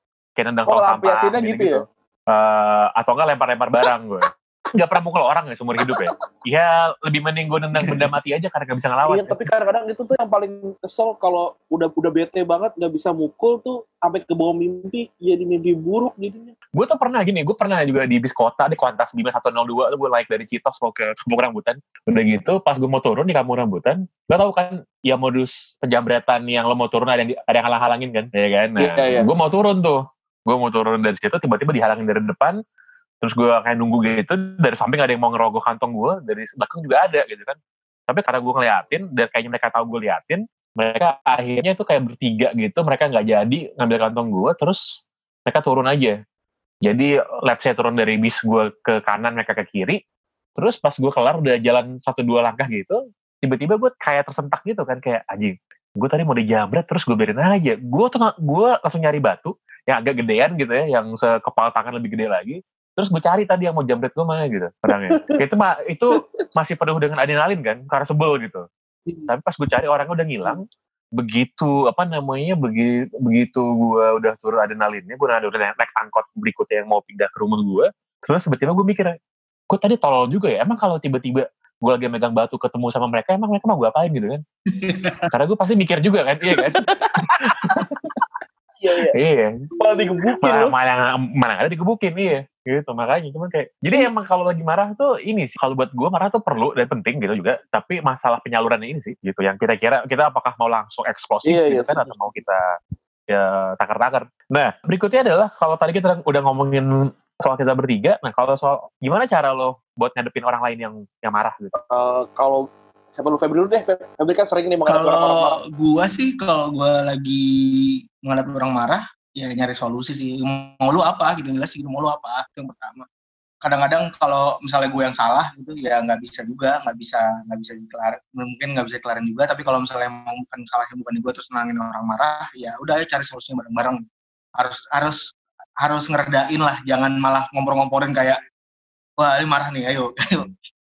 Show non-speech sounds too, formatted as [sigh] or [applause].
Kayak nendang Oh, tong sampah lampiasinnya gitu ya? Eh, atau enggak lempar-lempar barang gue nggak pernah mukul orang ya seumur hidup ya. Ya lebih mending gue nendang benda mati aja karena gak bisa ngelawan Iya, tapi kadang-kadang itu tuh yang paling kesel kalau udah udah bete banget nggak bisa mukul tuh sampai ke bawah mimpi jadi mimpi buruk jadinya. gue tuh pernah gini gue pernah juga di bis kota di Kuantas Bima 102 tuh gue naik dari Citos mau ke Kampung Rambutan. Udah gitu pas gue mau turun di Kampung Rambutan lo tau kan ya modus penjambretan yang lo mau turun ada yang, di- ada yang halang-halangin kan? Ya kan? Nah Iya, iya. gue mau turun tuh. Gue mau turun dari situ tiba-tiba dihalangin dari depan terus gue kayak nunggu gitu dari samping ada yang mau ngerogoh kantong gue dari belakang juga ada gitu kan. Tapi karena gue ngeliatin dan kayaknya mereka tahu gue liatin mereka akhirnya itu kayak bertiga gitu mereka nggak jadi ngambil kantong gue terus mereka turun aja. Jadi let's say turun dari bis gue ke kanan mereka ke kiri terus pas gue kelar udah jalan satu dua langkah gitu tiba-tiba gue kayak tersentak gitu kan kayak anjing gue tadi mau dijabret terus gue biarin aja. Gue tuh gue langsung nyari batu yang agak gedean gitu ya yang sekepal tangan lebih gede lagi terus gue cari tadi yang mau jambret gue mana gitu orangnya itu mah itu masih penuh dengan adrenalin kan karena sebel gitu. Tapi pas gue cari orangnya udah ngilang begitu apa namanya begitu begitu gue udah turun adrenalinnya gue udah udah naik angkot berikutnya yang mau pindah ke rumah gue terus tiba-tiba gue mikir gue tadi tolol juga ya? Emang kalau tiba-tiba gue lagi megang batu ketemu sama mereka emang mereka mau gue apain gitu kan? [laughs] Karena gue pasti mikir juga kan iya kan? Iya, iya. iya. Malah digebukin mana, lu. mana, mana ada digebukin iya gitu makanya. Cuman kayak jadi emang kalau lagi marah tuh ini sih kalau buat gue marah tuh perlu dan penting gitu juga. Tapi masalah penyalurannya ini sih gitu yang kira-kira kita apakah mau langsung eksplosif Iya, gitu iya, kan atau mau kita ya takar-takar. Nah berikutnya adalah kalau tadi kita udah ngomongin soal kita bertiga nah kalau soal gimana cara lo buat ngadepin orang lain yang yang marah gitu? Eh, kalau siapa lu Febri dulu deh. Feb- Febri kan sering nih menghadapi orang-orang marah. Kalau gua sih kalau gua lagi menghadapi orang marah ya nyari solusi sih. Mau lu apa gitu jelas gitu mau lu apa itu yang pertama. Kadang-kadang kalau misalnya gue yang salah gitu ya nggak bisa juga nggak bisa nggak bisa dikelar mungkin nggak bisa dikelarin juga tapi kalau misalnya emang bukan salahnya bukan gue terus nangin orang marah ya udah ayo cari solusinya bareng-bareng harus harus harus ngeredain lah jangan malah ngompor-ngomporin kayak wah ini marah nih ayo [laughs] ayo